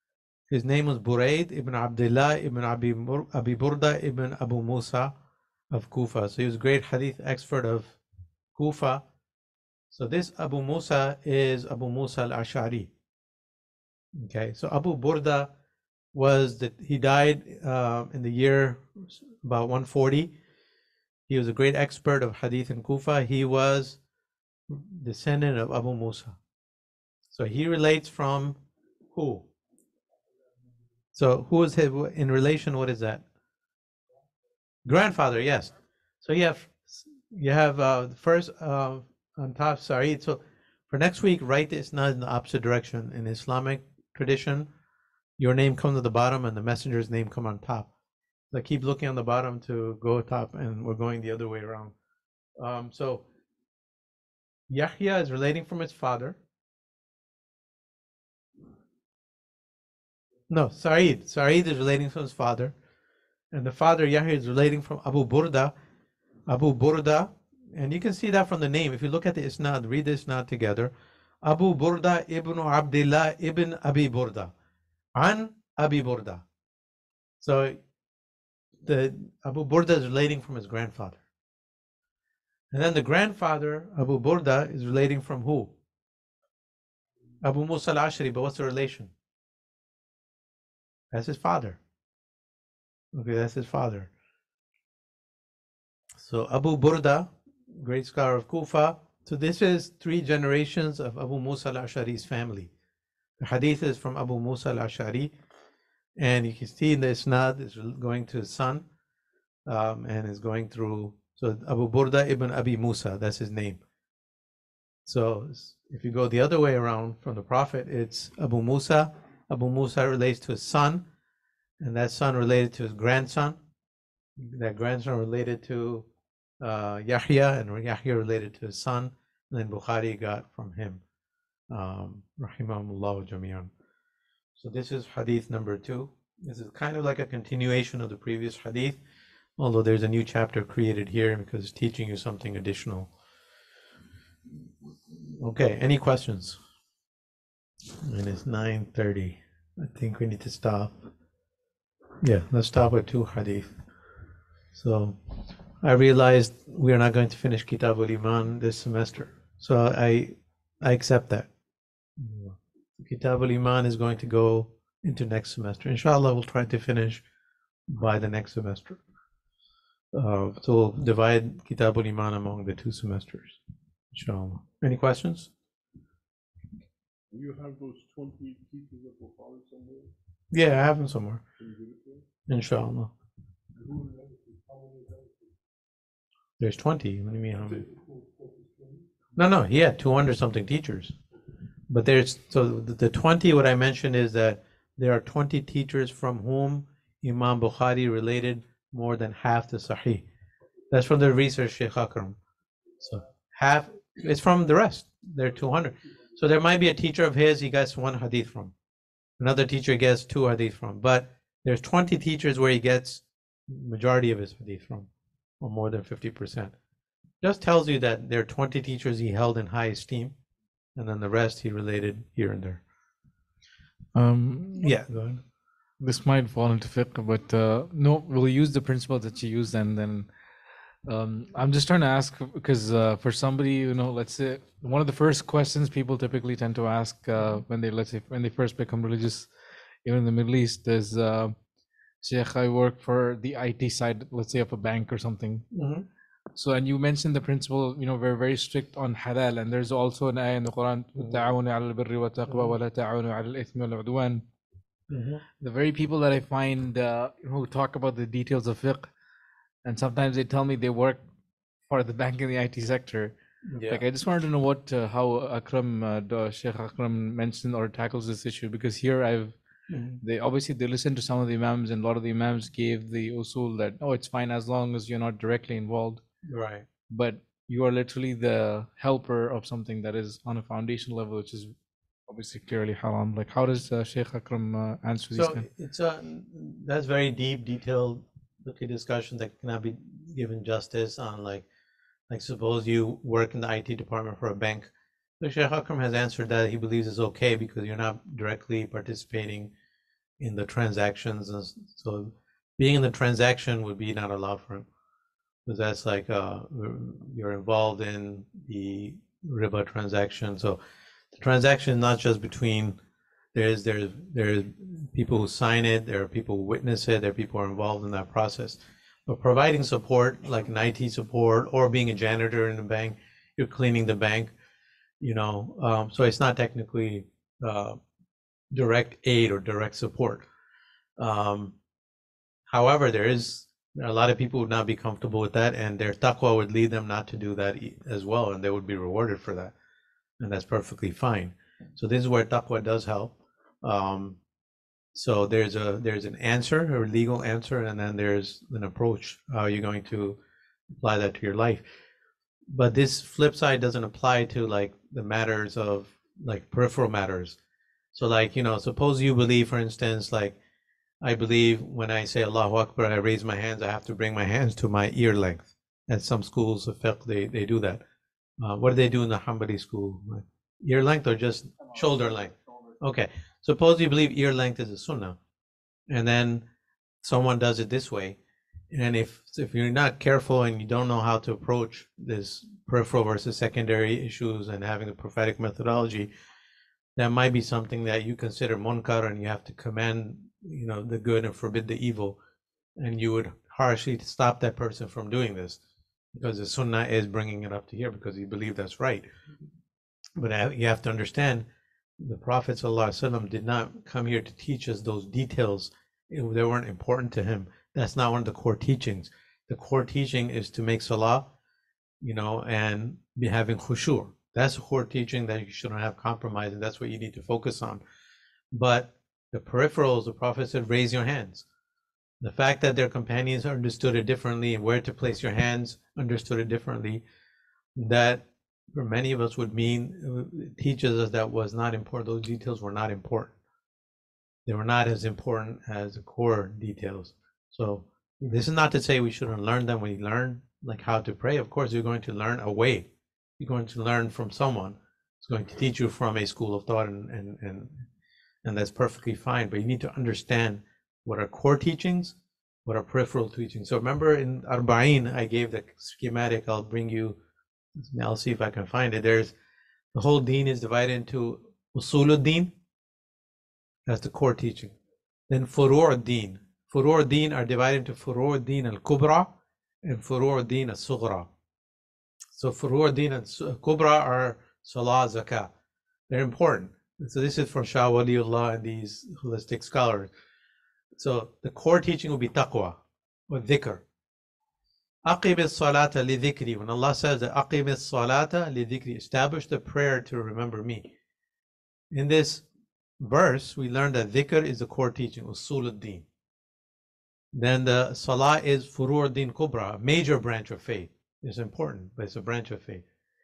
his name was Buraid ibn Abdullah ibn Abi, Abi Burda ibn Abu Musa of Kufa. So he was great hadith expert of Kufa. So this Abu Musa is Abu Musa al-Ash'ari. Okay, so Abu Burda was that he died uh, in the year about 140. He was a great expert of hadith in Kufa. He was descendant of Abu Musa. So he relates from who? So who is his in relation? What is that? Grandfather, yes. So you have you have uh, the first uh, on top Sorry. So for next week, write this not in the opposite direction. In Islamic tradition, your name comes at the bottom and the messenger's name come on top. So keep looking on the bottom to go top, and we're going the other way around. Um, so Yahya is relating from his father. No, Sa'id. Sa'id is relating from his father. And the father, Yahya, is relating from Abu Burda. Abu Burda. And you can see that from the name. If you look at the Isnad, read the Isnad together. Abu Burda ibn Abdullah ibn Abi Burda. An Abi Burda. So the Abu Burda is relating from his grandfather. And then the grandfather, Abu Burda, is relating from who? Abu Musa al-Ash'ari, but what's the relation? That's his father. Okay, that's his father. So Abu Burda, great scholar of Kufa. So this is three generations of Abu Musa al-Ash'ari's family. The hadith is from Abu Musa al-Ash'ari. And you can see in the Isnad is going to his son um, and is going through. So Abu Burda ibn Abi Musa, that's his name. So if you go the other way around from the Prophet, it's Abu Musa. Abu Musa relates to his son, and that son related to his grandson. That grandson related to uh, Yahya, and Yahya related to his son. And then Bukhari got from him. Um, Rahimahumullah jami'an. So this is hadith number two. This is kind of like a continuation of the previous hadith, although there's a new chapter created here because it's teaching you something additional. Okay, any questions? And it's 9:30. I think we need to stop. Yeah, let's stop with two hadith. So I realized we are not going to finish Kitab al Iman this semester. So I I accept that. Kitab al Iman is going to go into next semester. Inshallah, we'll try to finish by the next semester. Uh, so we'll divide Kitab al Iman among the two semesters. Inshallah. Any questions? Do you have those twenty teachers of Bukhari somewhere? Yeah, I have them somewhere. Can you give it to us? Inshallah. And who are the other two? How many are the There's 20. What do you mean? How many? two? Who- who is twenty? No, no, he had 200 something teachers. But there's so the, the 20, what I mentioned is that there are 20 teachers from whom Imam Bukhari related more than half the Sahih. That's from the research Sheikh Akram. So half, it's from the rest. There are 200. So there might be a teacher of his he gets one hadith from. Another teacher gets two hadith from. But there's 20 teachers where he gets majority of his hadith from, or more than 50% just tells you that there are 20 teachers he held in high esteem and then the rest he related here and there. Um, yeah. go ahead. This might fall into fiqh, but uh, no, we'll use the principle that you used, and then um, I'm just trying to ask because uh, for somebody, you know, let's say one of the first questions people typically tend to ask uh, when they let's say when they first become religious, even in the Middle East, is, uh, Sheikh, I work for the IT side, let's say of a bank or something. So, and you mentioned the principle, you know, we're very strict on halal, and there's also an ayah in the Quran, mm-hmm. "Ta'awunu al wa taqwa. Mm-hmm. Mm-hmm. The very people that I find uh, who talk about the details of fiqh, and sometimes they tell me they work for the bank in the IT sector. Yeah. Like I just wanted to know what uh, how Akram uh, Sheikh Akram mentioned or tackles this issue because here I've mm-hmm. they obviously they listen to some of the imams and a lot of the imams gave the usul that oh it's fine as long as you're not directly involved right but you are literally the helper of something that is on a foundation level, which is obviously clearly haram. Like, how does uh, Sheikh Akram uh, answer these? so kind- it's a that's very deep detailed looking discussion that cannot be given justice on like like suppose you work in the IT department for a bank so Sheikh Akram has answered that he believes it's okay because you're not directly participating in the transactions and so being in the transaction would be not allowed for him because that's like uh you're involved in the riba transaction. So the transaction is not just between there's there's there's people who sign it there are people who witness it there are people who are involved in that process. But providing support like an IT support or being a janitor in the bank you're cleaning the bank you know um, so it's not technically uh, direct aid or direct support. Um, however there is there a lot of people would not be comfortable with that and their taqwa would lead them not to do that as well and they would be rewarded for that. And that's perfectly fine. So this is where taqwa does help. Um, so there's a there's an answer a legal answer and then there's an approach. How you're going to apply that to your life? But this flip side doesn't apply to like the matters of like peripheral matters. So like you know suppose you believe for instance like i believe when i say allahu akbar i raise my hands i have to bring my hands to my ear length. At some schools of fiqh they, they do that. Uh, what do they do in the hanbali school? Ear length or just shoulder length? Okay. Suppose you believe ear length is a sunnah and then someone does it this way and if if you're not careful and you don't know how to approach this peripheral versus secondary issues and having the prophetic methodology that might be something that you consider munkar and you have to commend you know the good and forbid the evil and you would harshly stop that person from doing this because the sunnah is bringing it up to here because you believe that's right. But you have to understand the prophet did not come here to teach us those details they weren't important to him. That's not one of the core teachings. The core teaching is to make salah you know and be having khushu' that's a core teaching that you shouldn't have compromise and that's what you need to focus on. But the peripherals the prophet said raise your hands. The fact that their companions understood it differently and where to place your hands understood it differently that for many of us would mean uh, teaches us that was not important. Those details were not important. They were not as important as the core details. So this is not to say we shouldn't learn them. We learn like how to pray. Of course you're going to learn a way. You're going to learn from someone who's going to teach you from a school of thought and and and, and that's perfectly fine but you need to understand what are core teachings what are peripheral teachings. So remember in Arba'in, I gave the schematic. I'll bring you, I'll see if I can find it. There's the whole deen is divided into usul deen. That's the core teaching. Then furu' deen. Deen are divided into furu' deen al-kubra and furu' deen al-sughra. So furu' deen al-kubra are salah, zakah. They're important. So this is from Shah Waliullah and these holistic scholars. So the core teaching will be taqwa or dhikr. Aqim salata li dhikri. When Allah says that aqim salata li dhikri, establish the prayer to remember me. In this verse, we learn that dhikr is the core teaching, usul din. Then the salah is furu' din kubra, a major branch of faith. It's important, but it's a branch of faith,